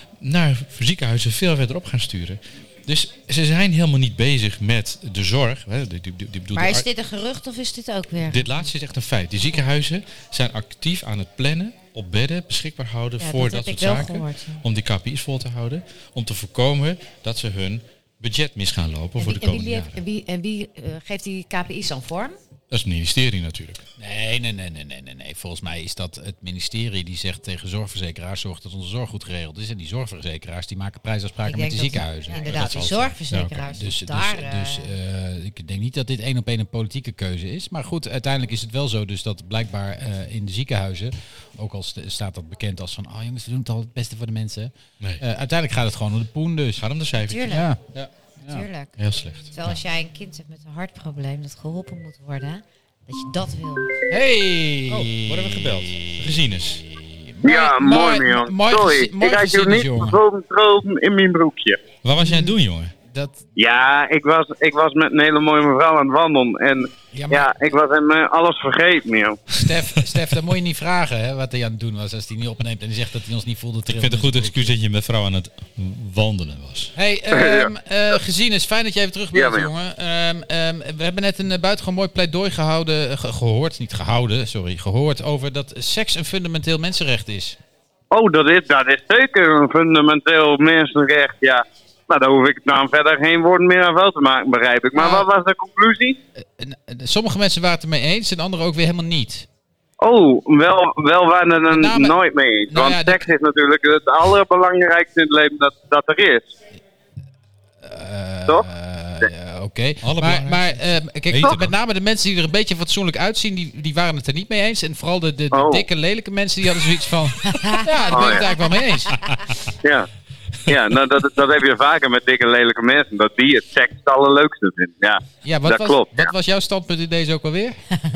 naar ziekenhuizen veel verder op gaan sturen. Dus ze zijn helemaal niet bezig met de zorg. hè, die- die- die- die bedoelt Maar de is ar- dit een gerucht of is dit ook weer? dit laatste is echt een feit. Die ziekenhuizen zijn actief aan het plannen op bedden beschikbaar houden Ja, voor dat dat, heb soort ik wel zaken. gehoord, ja. Om die KPI's vol te houden. Om te voorkomen dat ze hun budget mis gaan lopen En voor de wie, en komende wie, leert- en jaren. wie, en wie eh, geeft die KPI's dan vorm? Dat is het ministerie natuurlijk. Nee, nee, nee, nee, nee, nee, nee. Volgens mij is dat het ministerie die zegt tegen zorgverzekeraars, zorg dat onze zorg goed geregeld is. En die zorgverzekeraars die maken prijsafspraken met de dat die- ziekenhuizen. Inderdaad, zal die het zijn. zorgverzekeraars. Dus, dus dus, daar, eh, dus eh, ik denk niet dat dit één op één een politieke keuze is. Maar goed, uiteindelijk is het wel zo dus dat blijkbaar eh, in de ziekenhuizen, ook al st- staat dat bekend als van, oh jongens, we doen het al het beste voor de mensen. Nee. Eh, uiteindelijk gaat het gewoon om de poen dus. Gaat om de cijfers. tuurlijk, Ja. tuurlijk. Heel slecht. Terwijl als jij een kind hebt met een hartprobleem dat geholpen moet worden, dat je dat wil. Hey! Oh, worden we gebeld? Gezien is. Ja, mooi, man. mooi Sorry, gezien- mooi ik had je gezien, niet jongen. droom, droom in mijn broekje. Wat was jij aan het doen, jongen? Dat, Ja, ik was, ik was met een hele mooie mevrouw aan het wandelen. En ja, ja, maar ik was hem eh, alles vergeten, joh. Stef, Stef, dat moet je niet vragen hè, wat hij aan het doen was als hij niet opneemt en hij zegt dat hij ons niet voelde Ik trillen. vind het een goed excuus dat je met vrouw aan het wandelen was. Hey, ehm, eh, gezien is fijn dat jij even terug bent, Ja, maar ja. jongen. Ehm, ehm, we hebben net een eh, buitengewoon mooi pleidooi gehouden, eh, ge- gehoord, niet gehouden, sorry, gehoord over dat seks een fundamenteel mensenrecht is. Oh, dat is, dat is zeker een fundamenteel mensenrecht, ja. Nou, daar hoef ik dan verder geen woord meer aan vuil te maken, begrijp ik. Maar Nou. wat was de conclusie? En, eh, sommige mensen waren het ermee eens en anderen ook weer helemaal niet. Oh, wel, wel waren het er Met name- nooit mee eens. Nou Want ja, seks is natuurlijk het allerbelangrijkste in het leven dat, dat er is. Toch? Eh, ja, Oké, maar, Allerbelangrijkste. maar ehm, kijk, Weten. met name de mensen die er een beetje fatsoenlijk uitzien, die, die waren het er niet mee eens. En vooral de, de, de Oh. dikke, lelijke mensen, die hadden zoiets van, ja, daar ben ik het eigenlijk wel mee eens. Ja. Ja, nou, dat, dat heb je vaker met dikke lelijke mensen. Dat die het seks het allerleukste vinden. Ja, Ja, wat, dat was, klopt. wat was jouw standpunt in deze ook alweer?